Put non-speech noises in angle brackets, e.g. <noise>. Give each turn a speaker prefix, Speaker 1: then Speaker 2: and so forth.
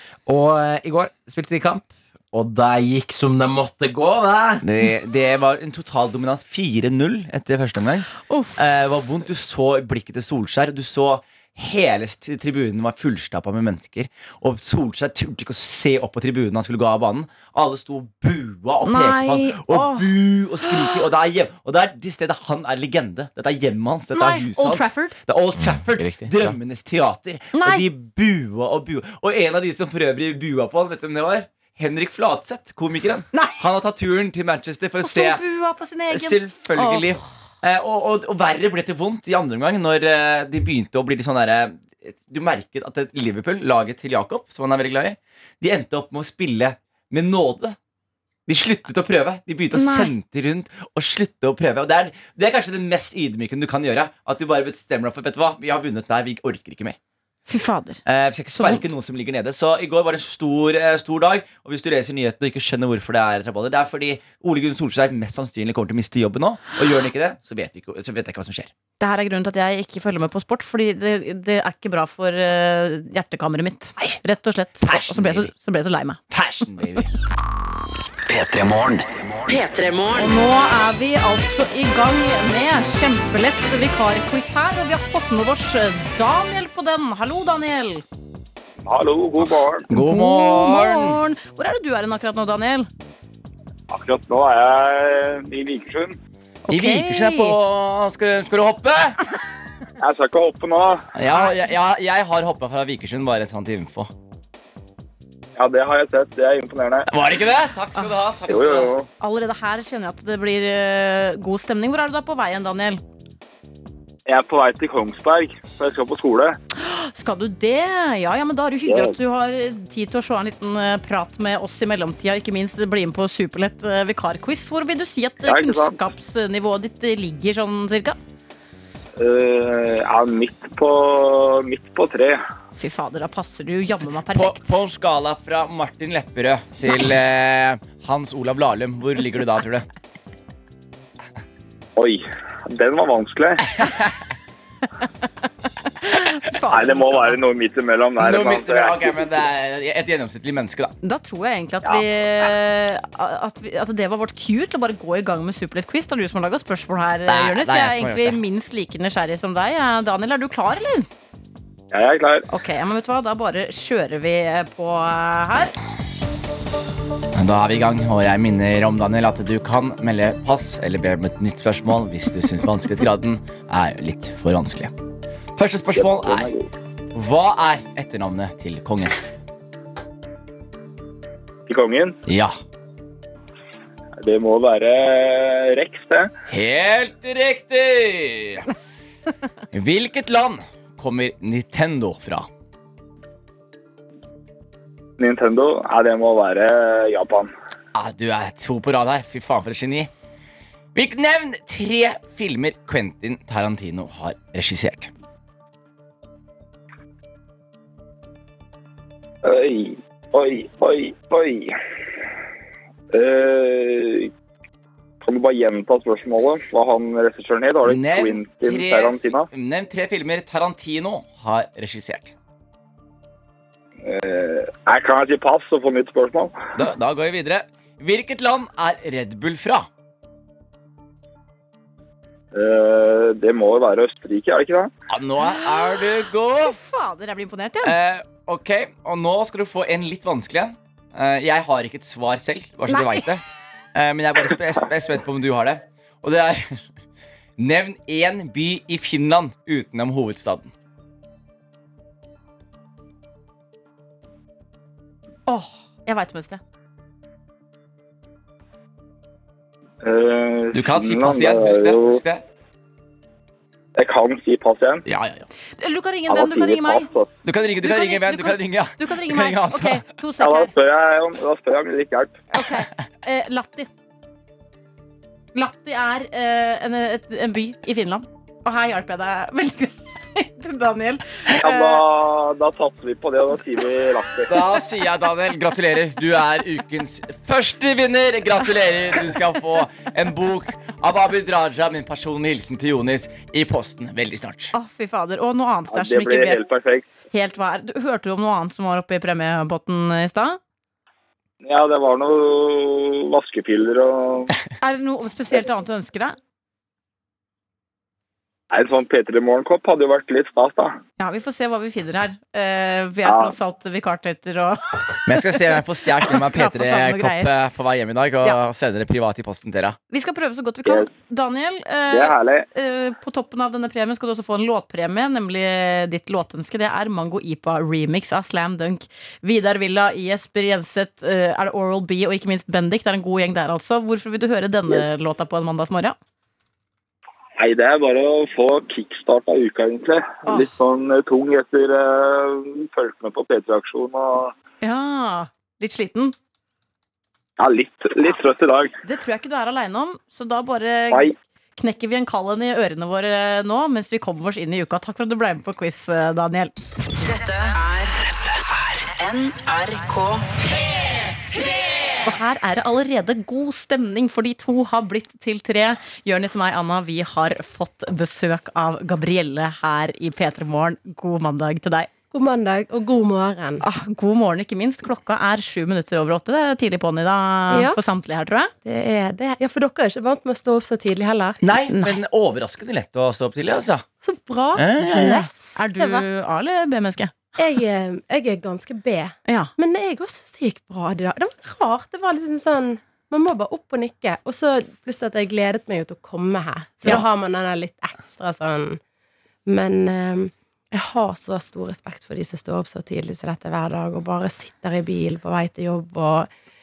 Speaker 1: Og eh, i går spilte de kamp, og det gikk som det måtte gå, det.
Speaker 2: Det, det var en total dominans. 4-0 etter første omgang.
Speaker 3: Uff.
Speaker 2: Eh, det var vondt. Du så blikket til Solskjær. Du så hele st- tribunen var fullstappa med mennesker. Og Solskjær turte ikke å se opp på tribunen han skulle gå av banen. Alle sto og bua og pekte
Speaker 3: Nei,
Speaker 2: på han og
Speaker 3: åh.
Speaker 2: bu og skriker. Og det er, hjem, og det er det stedet han er legende. Dette er hjemmet hans. Dette
Speaker 3: Nei,
Speaker 2: er huset
Speaker 3: Old
Speaker 2: hans.
Speaker 3: Trafford.
Speaker 2: Det er Old Trafford.
Speaker 1: riktig.
Speaker 2: Drømmenes teater.
Speaker 3: Nei.
Speaker 2: Og de bua og bua. Og en av de som for øvrig bua på han, vet du hvem det var? Henrik Flatseth, komikeren.
Speaker 3: Nei.
Speaker 2: Han har tatt turen til Manchester for å se.
Speaker 3: Så bua på sin egen
Speaker 2: Selvfølgelig. Eh, og, og, og verre ble det vondt i andre omgang, når eh, de begynte å bli litt sånn derre Du merket at et Liverpool, laget til Jakob, som han er veldig glad i, de endte opp med å spille med nåde. De sluttet å prøve. De begynte å
Speaker 3: Nei.
Speaker 2: sende rundt og slutte å prøve. Og det er, det er kanskje den mest ydmykende du kan gjøre. At du bare bestemmer deg for Vet du hva, vi har vunnet der, vi orker ikke mer.
Speaker 3: Fy fader.
Speaker 2: Eh, vi skal ikke sparke noen som ligger nede. Så i går var det en stor, eh, stor dag. Og hvis du leser nyhetene og ikke skjønner hvorfor det er rabalder, det er fordi Ole Gunn Solskjær mest sannsynlig kommer til å miste jobben nå. Og gjør han ikke det, så vet, vi ikke, så vet jeg ikke hva som skjer.
Speaker 3: Det her er grunnen til at jeg ikke følger med på sport, fordi det, det er ikke bra for eh, hjertekammeret mitt. Rett og slett. Og så ble jeg så, så, ble jeg så lei meg.
Speaker 2: Passion, baby.
Speaker 4: P3-morgen.
Speaker 3: Og nå er vi altså i gang med kjempelett vikarquiz her, og vi har fått med oss eh, Daniel på den. Hallo, Daniel.
Speaker 5: Hallo, god morgen.
Speaker 2: God
Speaker 3: God
Speaker 2: morgen!
Speaker 3: morgen. Hvor er det du er hen akkurat nå, Daniel?
Speaker 5: Akkurat nå er jeg i Vikersund.
Speaker 2: I Vikersund er på skal, skal du hoppe?
Speaker 5: Jeg skal ikke hoppe nå.
Speaker 2: Ja, jeg, jeg, jeg har hoppa fra Vikersund, bare sånn til info.
Speaker 5: Ja, det har jeg sett. Det er imponerende.
Speaker 2: Var det ikke det? Takk skal du ha. Takk
Speaker 5: Jo,
Speaker 2: skal
Speaker 5: jo,
Speaker 2: du ha.
Speaker 5: jo.
Speaker 3: Allerede her kjenner jeg at det blir eh, god stemning. Hvor er du da på veien, Daniel?
Speaker 5: Jeg er på vei til Kongsberg, for jeg skal på skole.
Speaker 3: Skal du det? Ja, ja, men da er det jo hyggelig
Speaker 5: Ja.
Speaker 3: at du har tid til å se en liten eh, prat med oss i mellomtida. Ikke minst bli med på Superlett eh, vikarquiz. Hvor vil du si at eh,
Speaker 5: Ja, ikke sant.
Speaker 3: kunnskapsnivået ditt eh, ligger sånn cirka?
Speaker 5: Eh, jeg er midt på, midt på tre.
Speaker 3: Fy fader, da passer du jo jammen meg
Speaker 2: På,
Speaker 3: perfekt.
Speaker 2: på en skala fra Martin Lepperød til eh, Hans Olav Lahlum, hvor ligger du da, tror du?
Speaker 5: Oi, den var vanskelig.
Speaker 3: Fy
Speaker 5: Nei,
Speaker 3: fader,
Speaker 5: det må være noe midt imellom. der,
Speaker 2: Nå
Speaker 5: men
Speaker 2: midt,
Speaker 5: det er
Speaker 2: ok,
Speaker 5: ikke-
Speaker 2: men det er et gjennomsnittlig menneske, da.
Speaker 3: Da tror jeg egentlig at,
Speaker 5: Ja.
Speaker 3: vi, at, vi, at det var vårt cue til å bare gå i gang med Superlett-quiz. Det er du som har laga spørsmål her,
Speaker 2: Nei,
Speaker 3: Jonis. Jeg er
Speaker 2: det er jeg som har
Speaker 3: egentlig
Speaker 2: gjort det.
Speaker 3: minst like nysgjerrig som deg. Eh, Daniel, er du klar, eller?
Speaker 5: Jeg er klar.
Speaker 3: Ok, ja, men vet du hva, Da bare kjører vi på eh, her.
Speaker 2: Da er vi i gang, og jeg minner om Daniel at du kan melde pass eller be om et nytt spørsmål hvis du syns vanskelighetsgraden er litt for vanskelig. Første spørsmål
Speaker 5: Den
Speaker 2: er
Speaker 5: er god.
Speaker 2: hva er etternavnet til kongen?
Speaker 5: Til kongen.
Speaker 2: Ja,
Speaker 5: Det må være Rex, det.
Speaker 2: helt riktig! Hvilket land kommer Nintendo fra?
Speaker 5: Nintendo. Nei, det må være Japan.
Speaker 2: Ah, du er to på rad her. Fy faen, for et geni. Vi nevn tre filmer Quentin Tarantino har regissert.
Speaker 5: Oi, oi, oi, oi. Eh, kan du bare gjenta spørsmålet? Hva han regissøren het? Var det
Speaker 2: Nevn
Speaker 5: Quentin
Speaker 2: tre-
Speaker 5: Tarantino?
Speaker 2: Nevn tre filmer Tarantino har regissert.
Speaker 5: Eh, jeg kan ikke si pass og få nytt spørsmål.
Speaker 2: Da, da går vi videre. Hvilket land er Red Bull fra?
Speaker 5: Eh, det må jo være Østerrike, er det ikke det?
Speaker 2: Ja, Ah, nå er du god.
Speaker 3: Fader, jeg blir imponert, ja.
Speaker 2: Eh, ok, og nå skal du få en litt vanskelig en. Eh, jeg har ikke et svar selv, bare så du
Speaker 3: Nei.
Speaker 2: vet det. Eh, men jeg er bare sp jeg sp jeg er spent på om du har det. Og det er <laughs> Nevn én by i Finland utenom hovedstaden.
Speaker 3: Åh, jeg veit mønsteret.
Speaker 5: Eh,
Speaker 2: Du kan si
Speaker 5: Finland,
Speaker 2: pass igjen.
Speaker 5: det er
Speaker 2: Husk det.
Speaker 5: jo-
Speaker 2: Husk det.
Speaker 5: Jeg kan si pass igjen.
Speaker 2: Ja, ja, ja.
Speaker 3: Du kan ringe
Speaker 5: Jeg
Speaker 3: den,
Speaker 5: må
Speaker 3: du kan
Speaker 5: si
Speaker 3: ringe meg.
Speaker 5: pass, altså.
Speaker 2: Du kan ringe, du
Speaker 3: Du
Speaker 2: kan
Speaker 3: kan
Speaker 2: ringe
Speaker 3: ringe-
Speaker 2: hvem?
Speaker 3: du
Speaker 2: Du
Speaker 3: kan-
Speaker 2: kan ringe, ja.
Speaker 3: Du kan ringe
Speaker 2: Du kan
Speaker 3: meg.
Speaker 2: ringe han,
Speaker 3: Ok,
Speaker 2: da.
Speaker 5: <laughs>
Speaker 3: to
Speaker 5: Ja, da
Speaker 3: sekunder.
Speaker 5: spør jeg om, da spør jeg om litt hjelp.
Speaker 3: Ok. Eh, Latti. Latti er eh, en, et, en by i Finland. Og her hjalp jeg deg veldig <laughs> greit, Daniel.
Speaker 5: Ja,
Speaker 3: Eh.
Speaker 5: da, da satser vi på det, og da sier vi Lahti.
Speaker 2: Da sier jeg, Daniel, gratulerer. Du er ukens første vinner. Gratulerer. Du skal få en bok av Abid Raja, min personlige hilsen til Jonis, i posten veldig snart.
Speaker 3: Å, fy fader. Og noe annet
Speaker 5: Ja,
Speaker 3: der som
Speaker 5: det
Speaker 3: ikke
Speaker 5: blir
Speaker 3: vet
Speaker 5: helt perfekt.
Speaker 3: helt hva er. Du, hørte du om noe annet som var oppe i premiepotten i stad?
Speaker 5: Ja, det var noen vaskepiller og
Speaker 3: Er det noe spesielt annet du ønsker deg?
Speaker 5: Nei, En sånn P3 Morgenkopp hadde jo vært litt stas, da.
Speaker 3: Ja, Vi får se hva vi finner her. Eh, vi er
Speaker 5: Ja.
Speaker 3: tross alt vikartøyter og <laughs>
Speaker 2: Men jeg skal se om jeg får stjålet med meg
Speaker 3: Skal på samme
Speaker 2: P3-kopp eh, på vei hjem i dag, og
Speaker 3: Ja.
Speaker 2: sender det privat i posten til dere.
Speaker 3: Vi skal prøve så godt vi kan.
Speaker 5: Yes.
Speaker 3: Daniel, eh,
Speaker 5: Det er herlig.
Speaker 3: eh, på toppen av denne premien skal du også få en låtpremie, nemlig eh, ditt låtønske. Det er Mango Ipa remix av Slam Dunk. Vidar Villa, Jesper Jenseth, eh, er det Oral B og ikke minst Bendik. Det er en god gjeng der, altså. Hvorfor vil du høre denne låta på en mandagsmorgen?
Speaker 5: Nei, det er bare å få kickstart av uka, egentlig.
Speaker 3: Ah.
Speaker 5: Litt sånn eh, tung etter uh, Fulgte med på P3-aksjonen og
Speaker 3: Ja, litt sliten?
Speaker 5: Ja, litt, litt trøtt i dag.
Speaker 3: Det tror jeg ikke du er aleine om, så da bare
Speaker 5: Nei.
Speaker 3: knekker vi en kall en i ørene våre nå mens vi kommer oss inn i uka. Takk for at du ble med på quiz, eh, Daniel.
Speaker 4: Dette er NRK
Speaker 3: Og her er det allerede god stemning, for de to har blitt til tre. Jørnis og meg, Anna, vi har fått besøk av Gabrielle her i P3 Morgen. God mandag til deg.
Speaker 6: God mandag og god morgen.
Speaker 3: Ah, god morgen, ikke minst. Klokka er sju minutter over åtte. Det er tidlig på'n i dag
Speaker 6: Ja.
Speaker 3: for samtlige her, tror jeg.
Speaker 6: Det er det. Ja, For dere er ikke vant med å stå opp så tidlig heller.
Speaker 2: Nei, men overraskende lett å stå opp tidlig, altså.
Speaker 6: Så bra!
Speaker 2: Ja, ja, ja.
Speaker 6: Yes.
Speaker 3: Er du
Speaker 6: Det var-
Speaker 3: A- eller B-menneske?
Speaker 6: Jeg, eh, jeg er ganske B.
Speaker 3: Ja.
Speaker 6: Men jeg også synes det gikk bra i dag. Det var rart. Det var liksom sånn Man må bare opp og nikke. Og så pluss at jeg gledet meg jo til å komme her. Så
Speaker 3: Ja.
Speaker 6: da har man den der litt ekstra sånn Men eh, jeg har så stor respekt for de som står opp så tidlig som dette hver dag, og bare sitter i bil på vei til jobb og